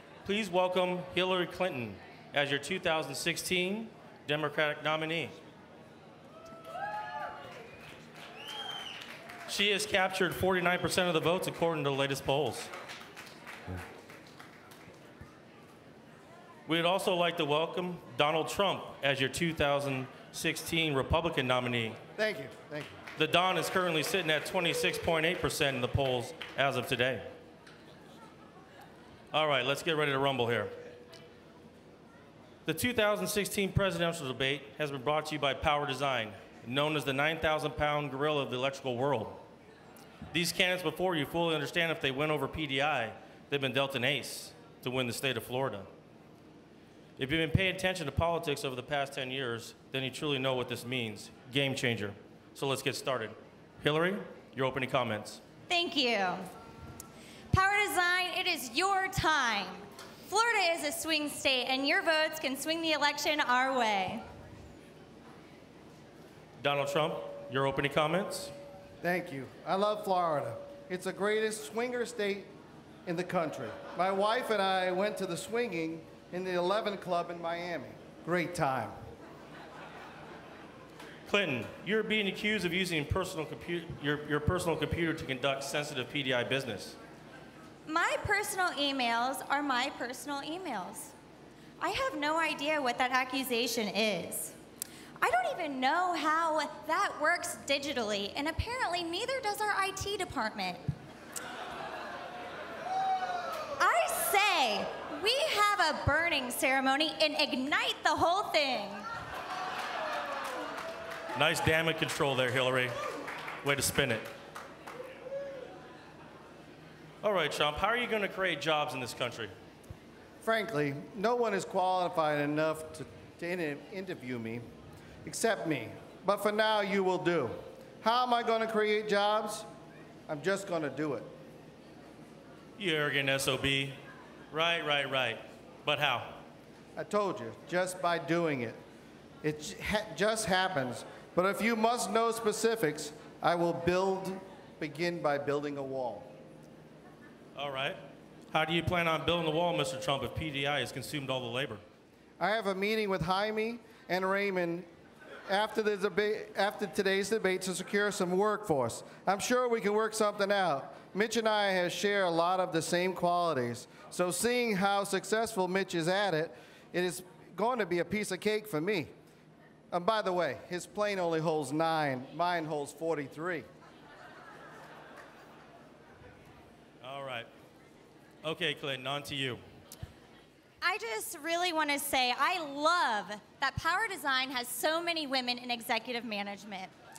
please welcome Hillary Clinton as your 2016 Democratic nominee. She has captured 49% of the votes according to the latest polls. We'd also like to welcome Donald Trump as your 2016 Republican nominee. Thank you. Thank you. The Don is currently sitting at 26.8% in the polls as of today. All right, let's get ready to rumble here. The 2016 presidential debate has been brought to you by Power Design, known as the 9,000 pound gorilla of the electrical world. These candidates before you fully understand if they win over PDI, they've been dealt an ace to win the state of Florida. If you've been paying attention to politics over the past 10 years, then you truly know what this means. Game changer. So let's get started. Hillary, your opening comments. Thank you. Power Design, it is your time. Florida is a swing state, and your votes can swing the election our way. Donald Trump, your opening comments. Thank you. I love Florida. It's the greatest swinger state in the country. My wife and I went to the swinging in the 11 Club in Miami. Great time. Clinton, you're being accused of using personal your, your personal computer to conduct sensitive PDI business. My personal emails are my personal emails. I have no idea what that accusation is. I don't even know how that works digitally, and apparently neither does our IT department. I say we have a burning ceremony and ignite the whole thing. Nice damage control there, Hillary. Way to spin it. All right, Trump, how are you going to create jobs in this country? Frankly, no one is qualified enough to, to in- interview me except me. But for now, you will do. How am I going to create jobs? I'm just going to do it. You arrogant SOB. Right, right, right. But how? I told you, just by doing it. It ha- just happens. But if you must know specifics, I will build, begin by building a wall. All right. How do you plan on building the wall, Mr. Trump, if PDI has consumed all the labor? I have a meeting with Jaime and Raymond after, the debate, after today's debate to secure some workforce. I'm sure we can work something out. Mitch and I have share a lot of the same qualities. So seeing how successful Mitch is at it, it is going to be a piece of cake for me. And by the way, his plane only holds nine, mine holds 43. All right. Okay, Clinton, on to you. I just really want to say I love that Power Design has so many women in executive management.